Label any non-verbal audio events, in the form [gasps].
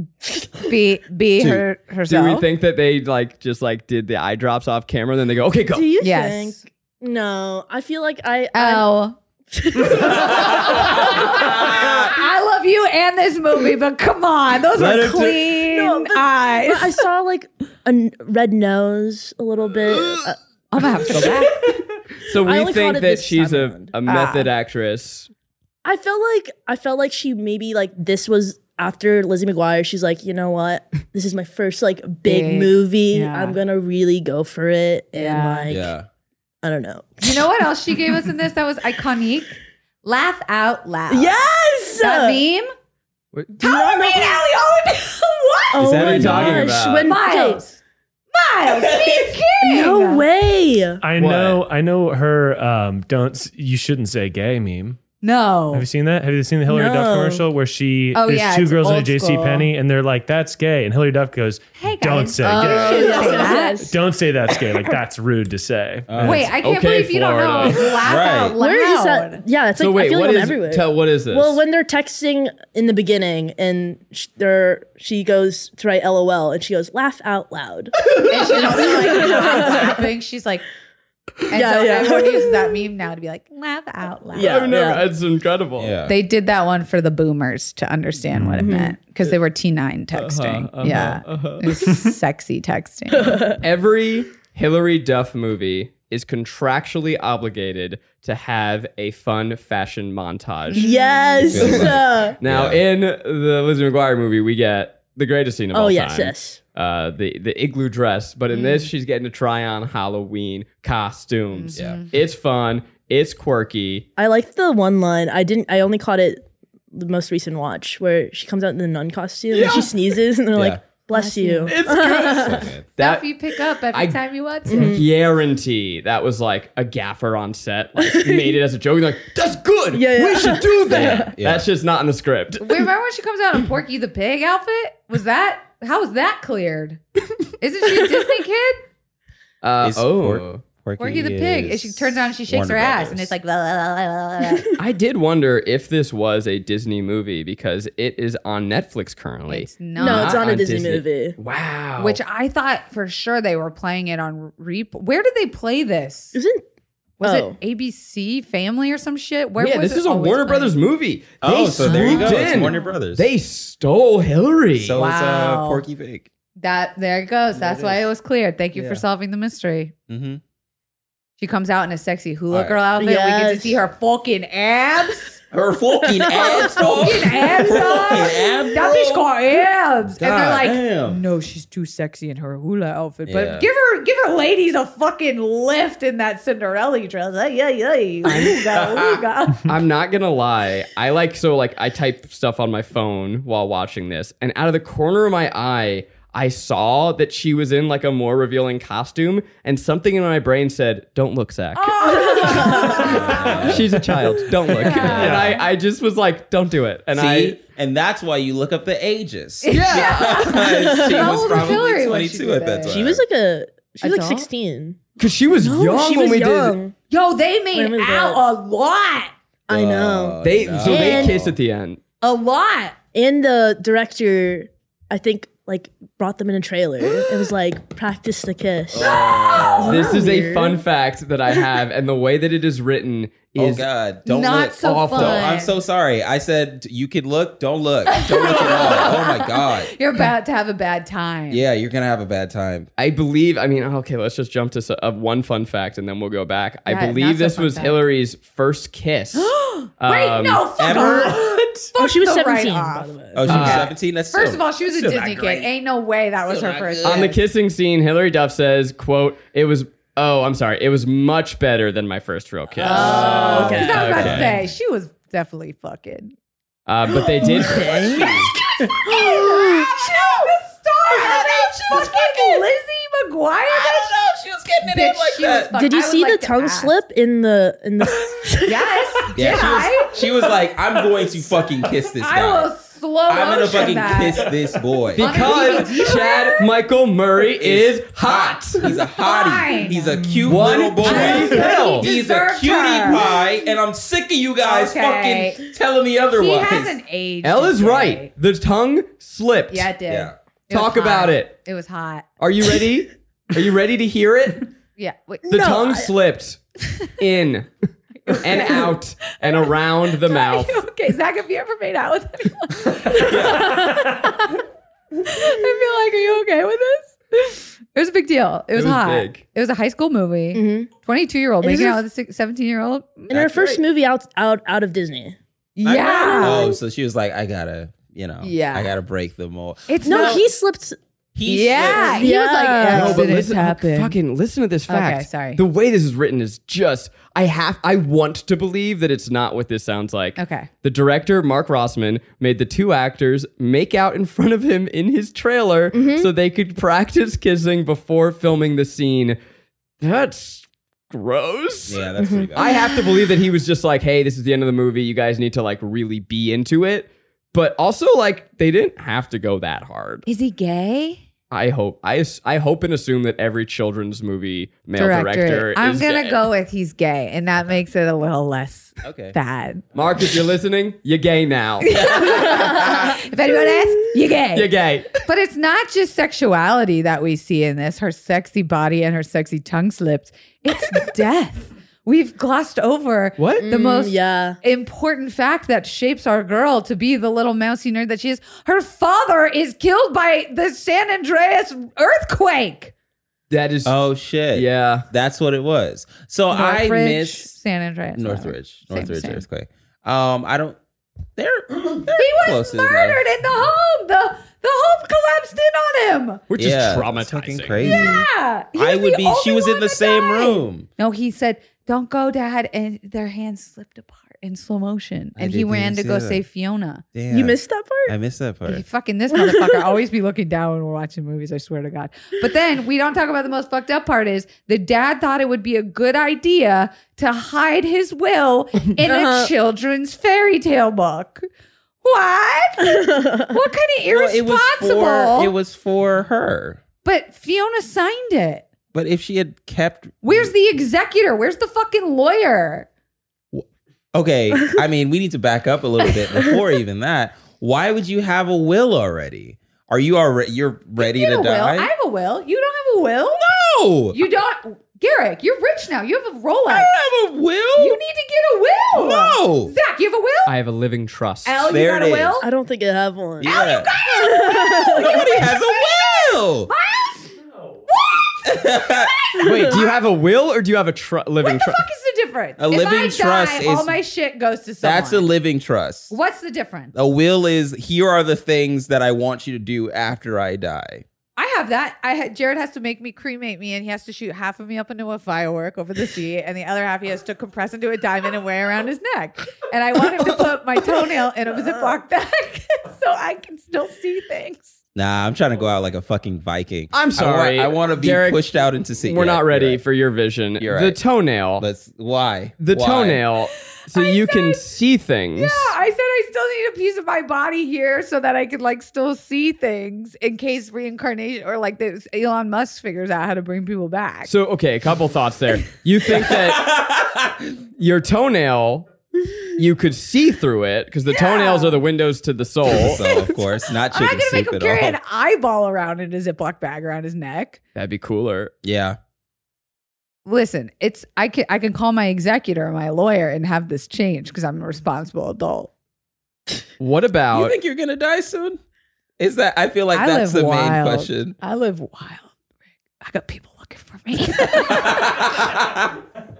Be be Do- her Do herself. we [laughs] think that they like just like did the eye drops off camera, and then they go, okay, go. Do you Yes. think? No, I feel like I. I Oh. [laughs] I love you and this movie, but come on, those Let are it do- clean No, but- eyes. but I saw like a n- red nose a little bit. Uh, I'm gonna have to [laughs] go back. So I we only caught think that it this she's time a, around. a method actress. I felt like I felt like she maybe like this was after Lizzie McGuire, she's like, you know what? This is my first like big Big, movie. yeah. I'm gonna really go for it. And Yeah. like, yeah. I don't know. You know what else she gave us in this that was iconic? Laugh out [laughs] loud. Yes. That meme? Oh, Do you not know- what? Oh that what my you're talking gosh! about? When Miles. Miles, are you okay, [laughs] kidding? no way. [laughs] I What? know, I know her. Um, don't s- you shouldn't say gay meme. Have No. you seen that? Have you seen the Hillary No. Duff commercial where she Oh, there's yeah, two it's girls in a old J.C. school. Penney and they're like, "That's gay," and Hillary Duff goes, Hey guys. "Don't say Oh, gay. you shouldn't say that. Yes. Don't say that's gay. Like that's rude to say." Uh, Wait, it's I can't okay, believe you don't know. Florida. Laugh out Right. loud. Where is that? Yeah, it's like So I wait, feel like what I'm is everywhere. tell what is this? Well, when they're texting in the beginning, and sh- they're, she goes to write LOL, and she goes laugh [laughs] out loud. And she's also [laughs] like not laughing. She's like, and Yeah, so yeah. everyone uses that meme now to be like, laugh out loud. Yeah. I've never. It's incredible. yeah. They did that one for the boomers to understand what it Mm-hmm. meant because they were T9 texting. Uh-huh, Uh-huh. yeah. It was [laughs] sexy texting. Every Hillary Duff movie is contractually obligated to have a fun fashion montage. yes. [laughs] Feels like- Uh, Now, Yeah. in the Lizzie McGuire movie, we get the greatest scene of oh all yes, time. yes. Mm-hmm. uh, the the igloo dress, but in this she's getting to try on Halloween costumes. Yeah. Mm-hmm. It's fun, it's quirky. I like the one line. I didn't. I only caught it the most recent watch where she comes out in the nun costume and she sneezes, and they're Yeah. like, "Bless you." It's [laughs] good. Okay. that If you pick up every I- Mm-hmm. time you watch it. guarantee that was like a gaffer on set [laughs] like made it as a joke. and Like that's good. Yeah, we yeah. should do that. yeah. That's just not in the script. Wait, remember when she comes out in Porky the Pig outfit? Was that how was that cleared? Isn't she [laughs] a Disney kid? Uh, Is oh, Porky, Porky the Pig. And she turns around and she shakes Warner her ass, Brothers. and it's like. blah, blah, blah, blah, blah, blah. I did wonder if this was a Disney movie because it is on Netflix currently. It's not. no, it's Not on a on Disney, Disney. movie. Wow. Which I thought for sure they were playing it on reap. Where did they play this? Isn't Was oh. it ABC Family or some shit? Where yeah, was this it is a always Warner playing? Brothers movie. They Oh, so there you go. swooped It's in. Warner Brothers. They stole Hillary. so it's uh, Wow. Porky Pig. That there it goes. That's why it was cleared. Thank you for Yeah. solving the mystery. Mm-hmm. She comes out in a sexy hula All right. girl outfit. We get to Yes. see her fucking abs. Her fucking ass, fucking abs, Fucking dog. abs, That bitch bro. got abs. and they're God like, damn. no, she's too sexy in her hula outfit. Yeah. But give her give her ladies a fucking lift in that Cinderella dress. Ay, yeah, yeah. [laughs] Ooga, [laughs] ooga. I'm not gonna lie. I like so like I type stuff on my phone while watching this, and out of the corner of my eye, I saw that she was in like a more revealing costume, and something in my brain said, "Don't look, Zach. Oh. [laughs] She's a child. Don't look." And I, I just was like, "Don't do it." And See, I. and that's why you look up the ages. [laughs] yeah. she How was old was probably Hillary when she 22 did at that that? time. Uh, She was like a. She was like Adult? sixteen. Because she was No, young she when was we young. did. [laughs] Yo, they made Women out a lot. I know. Oh, They no. so they And- kissed at the end. A lot. and the director i think like brought them in a trailer it was like practice the kiss Isn't [gasps] This that is a Oh, weird? fun fact that I have, and the way that it is written Oh is God! Don't not look. so awful. fun. I'm so sorry. I said you could look. Don't look. Don't look at all. Oh my God! [laughs] You're about to have a bad time. Yeah, you're gonna have a bad time. I believe, I mean, okay, let's just jump to so, uh, one fun fact and then we'll go back. Yeah, I not believe so this fun was fact. Hillary's first kiss. Wait, Um, no, fuck ever? her. oh she was the 17 write-off. by the way Oh, she was Okay. 17. That's First still- of all, she was a still not Disney kid. great. Ain't no way that was Still her not first. good. On the kiss. kissing scene, Hillary Duff says, quote, it was, oh, I'm sorry, it was much better than my first real [gasps] kiss. Oh, okay. Because I was about Okay. to say she was definitely fucking. [gasps] [gasps] Uh, but they did. [laughs] she was the star. fucking, Lizzie McGuire. she was getting it Bitch, she was fuck- did you I would see like the to tongue ask. slip in the in [laughs] the Yes. Yeah, did she I? was, she was like, I'm going to fucking kiss this guy. I will slow I'm gonna motion fucking that. kiss this boy. Because Chad Michael Murray is hot. He's a hottie. Fine. He's a cute One little boy. tree hill. [laughs] He He's a deserved cutie her. pie, and I'm sick of you guys Okay. fucking telling me He otherwise. hasn't aged. Elle is a day. right. The tongue slipped. Yeah, it did. Yeah. It was Talk hot. about it. It was hot. Are you [laughs] ready? Are you ready to hear it? Yeah. Wait. The tongue [laughs] slipped in and out and around the mouth. [laughs] Okay, Zach, have you ever made out with anyone? [laughs] I feel like, are you okay with this? It was a big deal. It was, was hot. big. It was a high school movie. Mhm. 22 year old It was making her- out with a 17 year old. in her first movie out out out of disney I- Yeah. Oh, so she was like, I gotta. you know, Um, Yeah. I gotta break the mold. It's No, not- he slipped. He Yeah, said- he was like, Yeah. accidents No, but listen, happen. fucking listen to this Okay, fact. sorry. The way this is written is just. I have. I want to believe that it's not what this sounds like. Okay. The director Mark Rossman made the two actors make out in front of him in his trailer Mm-hmm. so they could practice kissing before filming the scene. That's gross. yeah, that's Mm-hmm. pretty [laughs] bad. I have to believe that he was just like, hey, this is the end of the movie. You guys need to like really be into it. But also, like, they didn't have to go that hard. Is he gay? I hope I ass- I hope and assume that every children's movie male Director. director. I'm is gonna gay. go with he's gay, and that makes it a little less okay. [laughs] bad. [laughs] Mark, if you're listening, you're gay now. if anyone asks, you gay. you're gay. But it's not just sexuality that we see in this, her sexy body and her sexy tongue slipped. It's [laughs] death. We've glossed over What? Mm, the most Mm, Yeah. important fact that shapes our girl to be the little mousy nerd that she is. Her father is killed by the San Andreas earthquake. That is Oh shit. yeah. That's what it was. So I Northridge, miss San Andreas. Northridge. Same, Northridge same. earthquake. Um, I don't they're, they're He was close enough. murdered in the home. The the home collapsed in on him. We're just Yeah, that's fucking traumatizing. crazy. Yeah. He Mm. I was would the be she only was in one the that same died. room. No, he said, "Don't go, Dad," and their hands slipped apart in slow motion, I and he didn't ran even to see go that. save Fiona. Damn. You missed that part. I missed that part. Fucking this motherfucker always be looking down when we're watching movies. I swear to God. But then we don't talk about the most fucked up part is the dad thought it would be a good idea to hide his will in a children's fairy tale book. What? what kind of Well, irresponsible? for it was for her. but Fiona signed it. But if she had kept Where's the executor? Where's the fucking lawyer? Okay, I mean, we need to back up a little bit before even that. Why would you have a will already? Are you already you're ready You to have a will. die? I have a will. You don't have a will? no. You don't. Garrick, you're rich now. You have a I Rolex. don't have a will. You need to get a will. No. Zach, you have a will? I have a living trust. Al, you There got it is. a will? I don't think I have one. Yeah. Nobody has a [laughs] will. [laughs] Wait, do you have a will or do you have a tr- living What the trust? fuck is the difference? A if living I trust die, all is- my shit goes to someone. That's a living trust. What's the difference? A will is here are the things that I want you to do after I die. I have that. I ha- Jared has to make me cremate me, and he has to shoot half of me up into a firework over the sea, and the other half he has to compress into a diamond and wear around his neck. And I want him to put my toenail in [laughs] a Ziploc bag [laughs] so I can still see things. Nah, I'm trying to go out like a fucking Viking. I'm I want- sorry, I, want to be Derek. pushed out into sea. We're Yeah, not you're ready right. for your vision. You're The right. toenail. Let's why the Why? [laughs] toenail. [laughs] So you can see things. Yeah, I said I still need a piece of my body here so that I could like still see things in case reincarnation or like this Elon Musk figures out how to bring people back. So okay, a couple thoughts there. You [laughs] think that your toenail you could see through it because the toenails are the windows to the soul. So of course, not I'm not chicken gonna soup make him at carry all. an eyeball around in a Ziploc bag around his neck. That'd be cooler. Yeah. Listen, it's I can I can call my executor or my lawyer and have this change because I'm a responsible adult. What You about think you're gonna die soon? Is that I feel like I that's live the main wild. question. I live wild. I got people looking for me. [laughs]